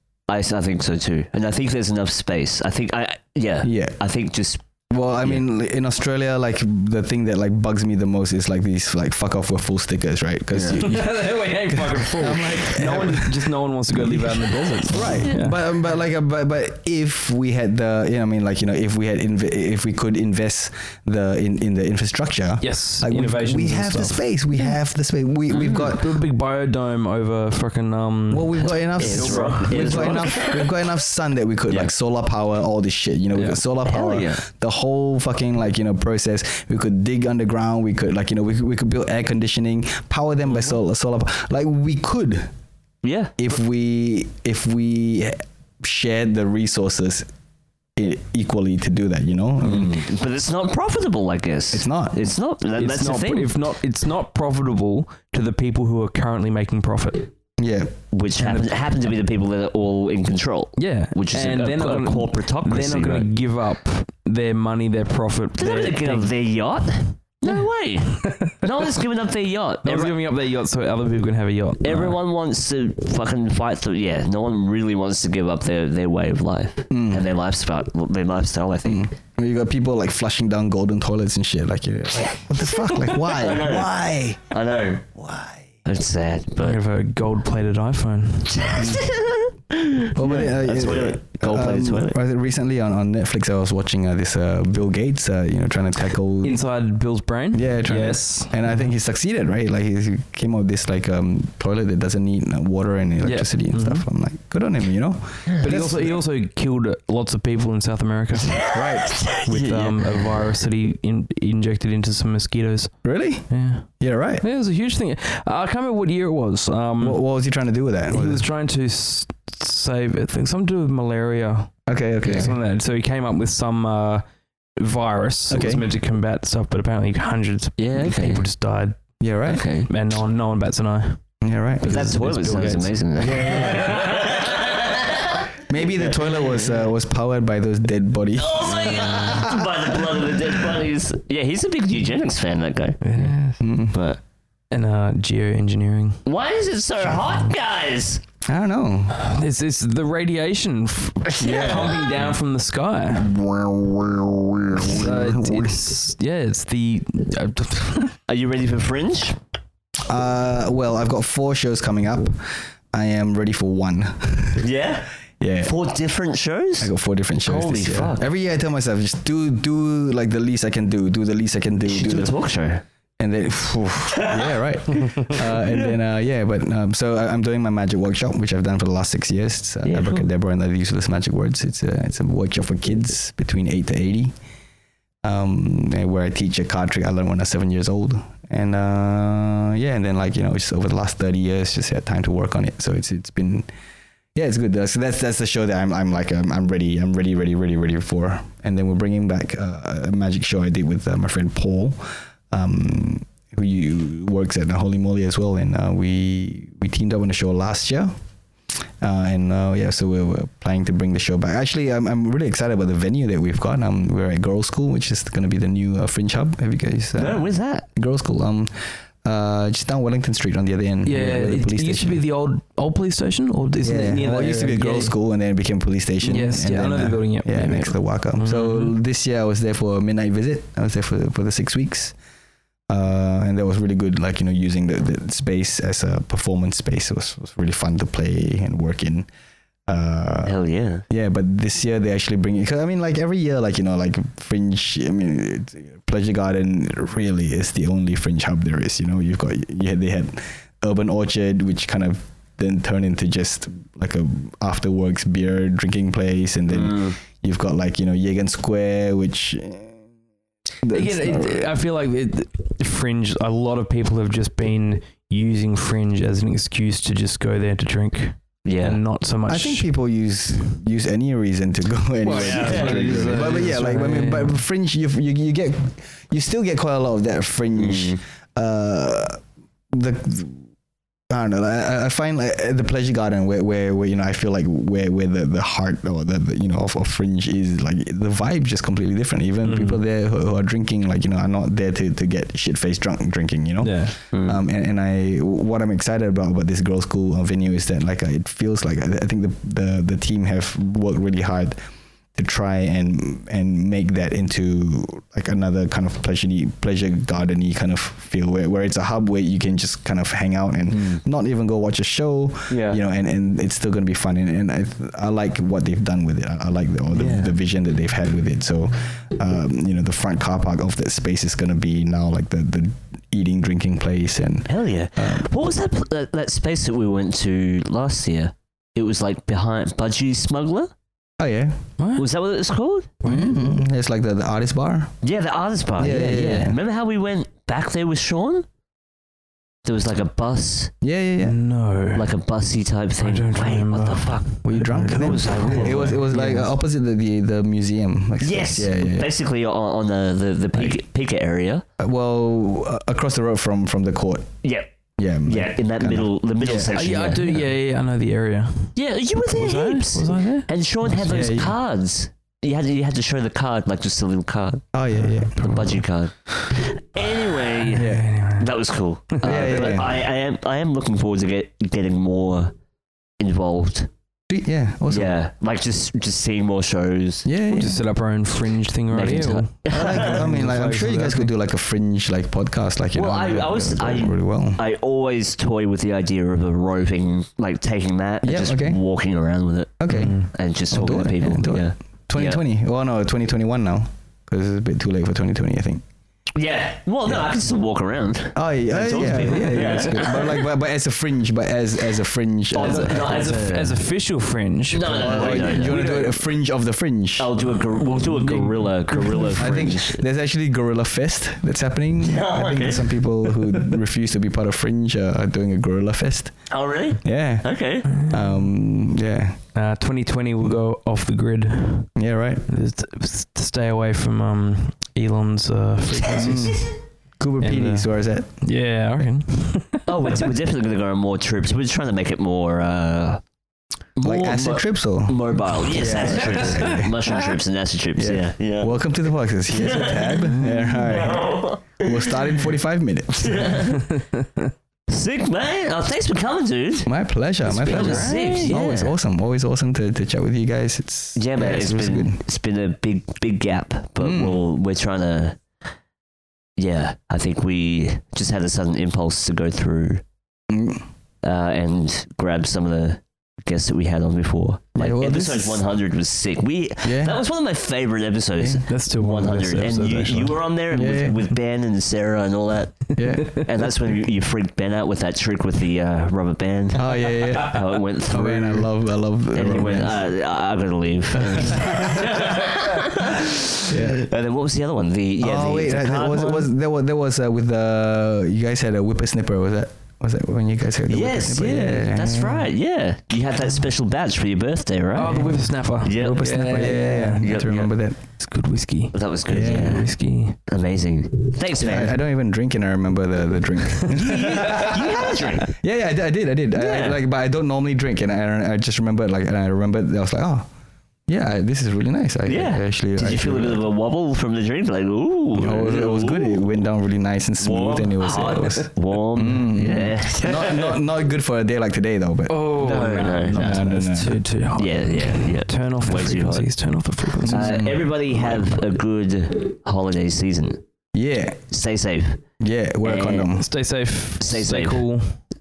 I, I think so too, and I think there's enough space. I think I yeah. Yeah. I think just Well, I mean, li- in Australia, like the thing that like bugs me the most is like these like fuck off with full stickers, right? Because yeah, we ain't fucking fool. I'm like, no one, just no one wants to go live out in the desert, right Yeah. but um, but like uh, but but if we had the you know i mean like you know if we had inv- if we could invest the in in the infrastructure yes, like we've- innovations. we and have the stuff. space we have the space we Mm. we've got Build a big biodome over fucking um. well, we've got enough. It's s- rock. We've It's got rock. enough. We've got enough sun that we could Yeah. like solar power all this shit. You know, we've Yeah. got solar Hell power. yeah. The whole fucking like you know process. We could dig underground. We could like you know we could, we could build air conditioning. Power them Mm-hmm. by solar solar. pow- Like we could yeah. if we if we shared the resources e- equally to do that, you know, I mean, But it's not profitable, I Mm. guess. Mm. it's not. It's not. That, It's that's not, the thing. If not, it's not profitable to the people who are currently making profit. yeah, which happen, happen to be the people that are all in control. Yeah, Which is a- and a- they're not a gonna, corporatocracy, They're not going right? to give up their money, their profit. They're their not going to give up thing. their yacht. No way. no one's giving up their yacht. No one's Every- giving up their yacht so other people can have a yacht. No. everyone wants to fucking fight through. Yeah, no one really wants to give up their, their way of life Mm. and their lifestyle. Their lifestyle, I think. I mean, you got people like flushing down golden toilets and shit. Like, you know, like what the fuck? Like, why? why? I know. Why? It's sad, I but have a gold-plated iPhone. Well, but, uh, that's uh, toilet. Gold-plated toilet. right, Recently on, on Netflix, I was watching uh, this uh, Bill Gates, uh, you know, trying to tackle. Inside Bill's brain. yeah, trying Yes. To, and I think he succeeded, right? Like he he came up with this like um, toilet that doesn't need uh, water and electricity and stuff. I'm like, good on him, you know. Mm-hmm. But he That's- also he also killed lots of people in South America right, with um, a virus that he in, injected into some mosquitoes. really? Yeah. Yeah, right. Yeah, it was a huge thing. I can't remember what year it was. Um, What, what was he trying to do with that? he Was was it- trying to s- save I think something to do with malaria. okay, okay. Something like that. So he came up with some uh, virus that was Okay. meant to combat stuff, but apparently hundreds of Yeah, okay. people just died, Yeah, right. Okay. and no one, no one bats an eye. Yeah, right. But that It's- toilet it's Bill sounds Gates. amazing. though. Maybe the toilet was uh, was powered by those dead bodies. Oh my god! By the blood of the dead bodies. Yeah, he's a big eugenics fan, that guy. Yeah. Mm. But And uh, geoengineering. why is it so hot, guys? I don't know. It's, it's the radiation f- pumping down from the sky. So it's, it's yeah, it's the uh, Are you ready for Fringe? Uh, well, I've got four shows coming up. I am ready for one. Yeah. Yeah. Four different I shows. got four different shows Holy this year. fuck. Every year I tell myself, just do do like the least I can do, do the least I can do, You should do do a the talk show. and then yeah right uh, and then uh, yeah but um, so I- I'm doing my magic workshop which I've done for the last six years it's uh, Yeah, cool. abracadabra and other useless magic words it's a, it's a workshop for kids between 8 to 80 um, and where I teach a card trick I learned when I was 7 years old and uh, yeah and then like you know just over the last 30 years just had time to work on it so it's it's been yeah, it's good. So that's that's the show that I'm I'm like um, I'm ready I'm ready ready ready ready for. And then we're bringing back uh, a magic show I did with uh, my friend Paul, um, who you, works at Holy Moly as well. And uh, we we teamed up on a show last year. Uh, and uh, yeah, so we're, we're planning to bring the show back. Actually, I'm, I'm really excited about the venue that we've got. Um, we're at Girls School, which is going to be the new uh, Fringe Hub. Have you guys? Uh, No, where's that? Girls School. Um, uh, just down Wellington Street on the other end. yeah. where the It, police it used to station be is. the old old police station, or isn't Yeah, it near well, that it used to be a area? girls' Yeah. school, and then it became police station. Yes, and yeah, I then, uh, know the building, yeah. yeah, Yeah, next yeah. to Waka. So this year I was there for a midnight visit. I was there for for the six weeks, uh, and that was really good. Like you know, using the, the space as a performance space it was was really fun to play and work in. Uh, Hell yeah. yeah, but this year they actually bring it. Cause I mean, like every year, like you know, like Fringe. I mean, it's- Pleasure Garden really is the only Fringe hub there is. You know, you've got yeah, they had Urban Orchard, which kind of then turned into just like a after works beer drinking place, and Mm. then Mm. you've got like you know Yegan Square, which. eh, that's Again, not- it, uh, I feel like it, Fringe. A lot of people have just been using Fringe as an excuse to just go there to drink, Yeah. and not so much. I think people use use any reason to go anywhere. yeah, to yeah, drink, it's, really. uh, but, but yeah, it's like I mean, right. but fringe, you, you you get Mm-hmm. you still get quite a lot of that fringe. Uh, the I don't know. I, I find like, uh, the pleasure garden where, where, where you know I feel like where where the, the heart or the, the you know of, of fringe is like the vibe just completely different. Even people there who, who are drinking like you know are not there to, to get shit faced drunk drinking. You know. Yeah. Mm. Um, and, and I what I'm excited about about this girls' school uh, venue is that like uh, it feels like I, I think the, the the team have worked really hard to try and and make that into like another kind of pleasure pleasure gardeny kind of feel where, where it's a hub where you can just kind of hang out and not even go watch a show Yeah. you know and, and it's still going to be fun and, and I, I like what they've done with it I, I like the, or the, Yeah. the vision that they've had with it so um, you know the front car park of that space is going to be now like the, the eating drinking place and um, Hell yeah! What was that, pl- that that space that we went to last year? It was like behind Budgie Smuggler. oh yeah Was that what it was called? Mm-hmm. Mm. Mhm. it's like the, the artist bar Yeah, the artist bar. Yeah, Yeah yeah, yeah, yeah. Remember how we went back there with Sean? There was like a bus, yeah yeah yeah No. like a bussy type thing. don't Wait, remember. what the fuck? were you drunk It then? was like- it was it was like uh, Yeah. opposite the, the the museum like Mm. Yes, yeah, yeah, yeah. basically on, on the the, the Pika, Pika area. Uh, well uh, across the road from from the court Yeah, yeah yeah, in that Kinda. middle the middle Yeah. Oh, section. yeah, I do. Yeah, yeah, I know the area. Yeah, you were there Was I? heaps. Was I there? And Sean had Yeah, those yeah. cards. You had you had to show the card, like just a little card, oh yeah yeah the budgie card. Anyway, yeah Anyway. that was cool. Uh, Yeah, yeah, but yeah. I, I am I am looking forward to get getting more involved. Sweet, yeah awesome Yeah, like just just seeing more shows. yeah, We'll yeah. just set up our own fringe thing right Making here. time. I, like, I mean, like, I'm sure you guys could do like a fringe like podcast, like you Well, know, I- like, I was- uh, I- really well. I always toy with the idea of a roving, like taking that and Yeah, just okay. walking around with it Mm. Okay, and just Well, talking do to it, people. yeah, do it. yeah. 2020. Well, no, 2021 now because it's a bit too late for 2020, I think. yeah. Well, no, I can still walk around. Oh yeah, It's yeah, all yeah, people. yeah, Yeah. that's good. But like, but, but as a fringe, but as as a fringe, Oh, as no, a, no, As, Yeah. a, as official fringe. No, no, no, or no, no, you no. want to do it a fringe of the fringe. I'll do a gor- we'll do a gorilla gorilla I think Oh, fringe. there's actually Gorilla Fest that's happening. I think okay. some people who refuse to be part of Fringe uh, are doing a Gorilla Fest. oh really? Yeah. Okay. Um, yeah. Uh, 2020 will go off the grid. Yeah, right. Just- just Stay away from um, Elon's uh, frequencies. Cooper And, Mm. Petey, uh, where is that? yeah, I reckon. Oh, we're, we're definitely going to go on more trips. We're trying to make it more, uh, more Like acid mo- trips or? mobile. Yes, Yeah. acid trips, mushroom trips, and acid trips. Yeah. Yeah, yeah. Welcome to the boxes. Here's a tab. Yeah, all right. We'll start in 45 minutes. Sick man. Oh, thanks for coming, dude. My pleasure. my been pleasure. sick, yeah. Always awesome. Always awesome to, to chat with you guys. It's Yeah, man. it's it's always been good. it's been a big big gap, but Mm. we'll, we're trying to. Yeah, I think we just had a sudden impulse to go through Mm. uh, and grab some of the guests that we had on before. Like Yeah, well, this episode is- 100 was sick. We Yeah. that was one of my favorite episodes. That's still one of the 100 best and episodes, you, actually. you were on there Yeah, with, yeah. with ben and sarah and all that yeah. and that's when you, you freaked ben out with that trick with the uh, rubber band Oh, yeah, yeah. how it went through Oh, man, I love, I love. and he went, romance. uh, I- I'm gonna leave. yeah. and then what was the other one? The uh, yeah, oh the, wait, the uh, that card was, one? was there was there was uh, with the you guys had a whippersnipper was that was that when you guys had the yes, yeah, whippersnipper? that's yeah. right. Yeah, you had that special badge for your birthday, Oh, the right? whippersnapper. Yeah. Whippersnapper, yeah, yeah, yeah. Yeah, I have to remember that. It's good whiskey. that was good. Oh. Yeah. Yeah. Whiskey. amazing. Thanks, man. I, I don't even drink, and I remember the, the drink. you had a drink. yeah, yeah, I did, I did, I did. I- I, Yeah. like, but I don't normally drink, and I, I just remember like, and I remember I was like, oh, yeah, I, this is really nice. I, Yeah. I actually, Did you feel a bit of a wobble from the drink? Like, ooh, It was, it was good. It went down really nice and smooth, Warm, and it was, hot, it was warm. yeah. not, not not good for a day like today though. But Oh, No, no, no, no, no. That's too, too hot. Yeah, yeah, yeah. Turn off the Way too hot. frequencies. Turn off the frequencies. Uh, everybody have a good holiday season. yeah, Stay safe. yeah, wear a Eh, condom. stay safe. Stay safe. cool.